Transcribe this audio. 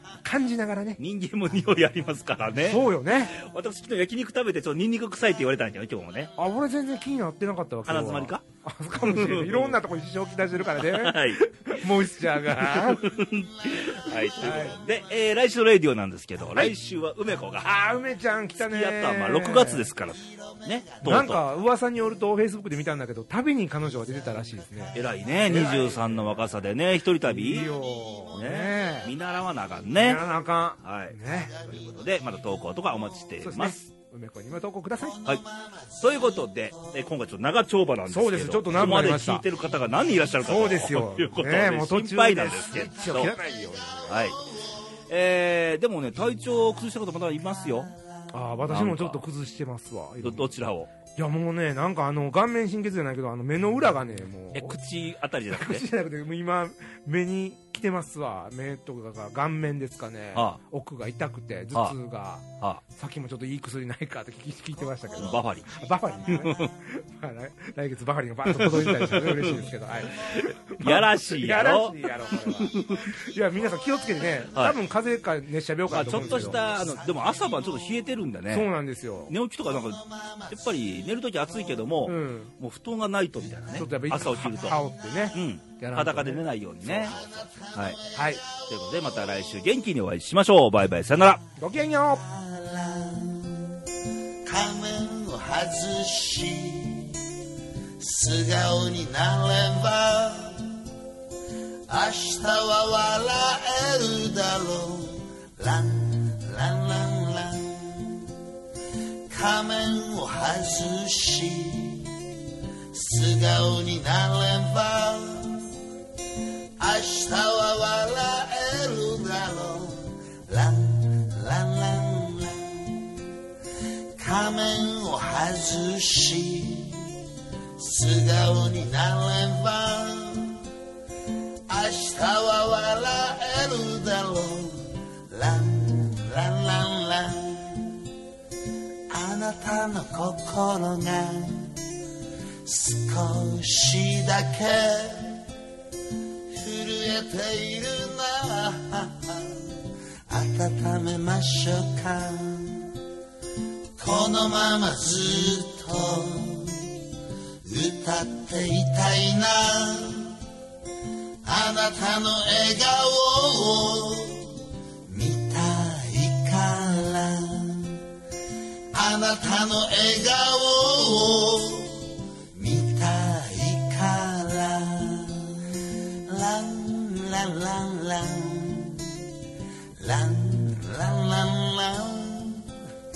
感じながらね。人間も匂いありますからね。そうよね。私昨日焼肉食べて、ちょっとニンニク臭いって言われたんだけど、今日もね。あ、俺全然気になってなかったわ。今日は鼻詰まりかあ、そうかもしれ ない。いろんなとこに支障をきたしてるからね。はい。モイスチャ ーが。はい、ということで、えー来週のレディオなんですけど、はい来週は梅子が、あー、梅ちゃん来たやっね。たまあ6月ですから。ね。とうとうなんか、噂によると、フェイスブックで見たんだけど、旅に彼女は出てたらしいですね。偉いね23の若さでね一人旅いいねよ。ね見習わなあかんやねらなあかん。はいね。ということでまだ投稿とかお待ちしていそうでますすね。梅子に今投稿ください。はいということでえ今回ちょっと長丁場なんですけどそうですちょっと長くここまなりでました聞いてる方が何人いらっしゃるかと。そうですよいうことねでえもう途心中配なんですけスイッチどを切らないように。はいえーでもね体調を崩したことまだいますよああ、私もちょっと崩してますわ。どどちらをいや、もうね、なんかあの、顔面神経痛じゃないけど、あの、目の裏がね、もう。え口あたりじゃなく口てじゃなくて、もう今、目に来てますわ。目とかが顔面ですかね。あ奥が痛くて、頭痛が。 あさっきもちょっといい薬ないかって聞き 聞いてましたけど。バファリンバファリン、ねまあ、来来月バファリンがバッと届いたりしてね嬉しいですけど。はい。 やらしいやろやらしいやろ、これは。 いや、皆さん気をつけてね。はい多分風邪か熱射病まかあだちとょ思っうんでとすしけど。たあのでも朝晩ちょっと冷えてるんだねそうなんですよ。寝起きとかなんかやっぱり寝るとき暑いけども、うん。もう布団がないとみたいなねちょっとやっぱ朝起きると、羽織ってね。うん、やらんとね裸で寝ないようにねはいはい。ということでまた来週元気にお会いしましょうバイバイさよならごきげんよう仮面を外し素顔になれば明日は笑えるだろうランランランラン仮面を外し素顔になれば明日は笑えるだろうランランランラン仮面を外し素顔になれば明日は笑えるだろうランランランランあなたの心が少しだけ震えているな温めましょうかこのままずっと歌っていたいなあなたの笑顔を見たいからあなたの笑顔を見たいからランランランランラン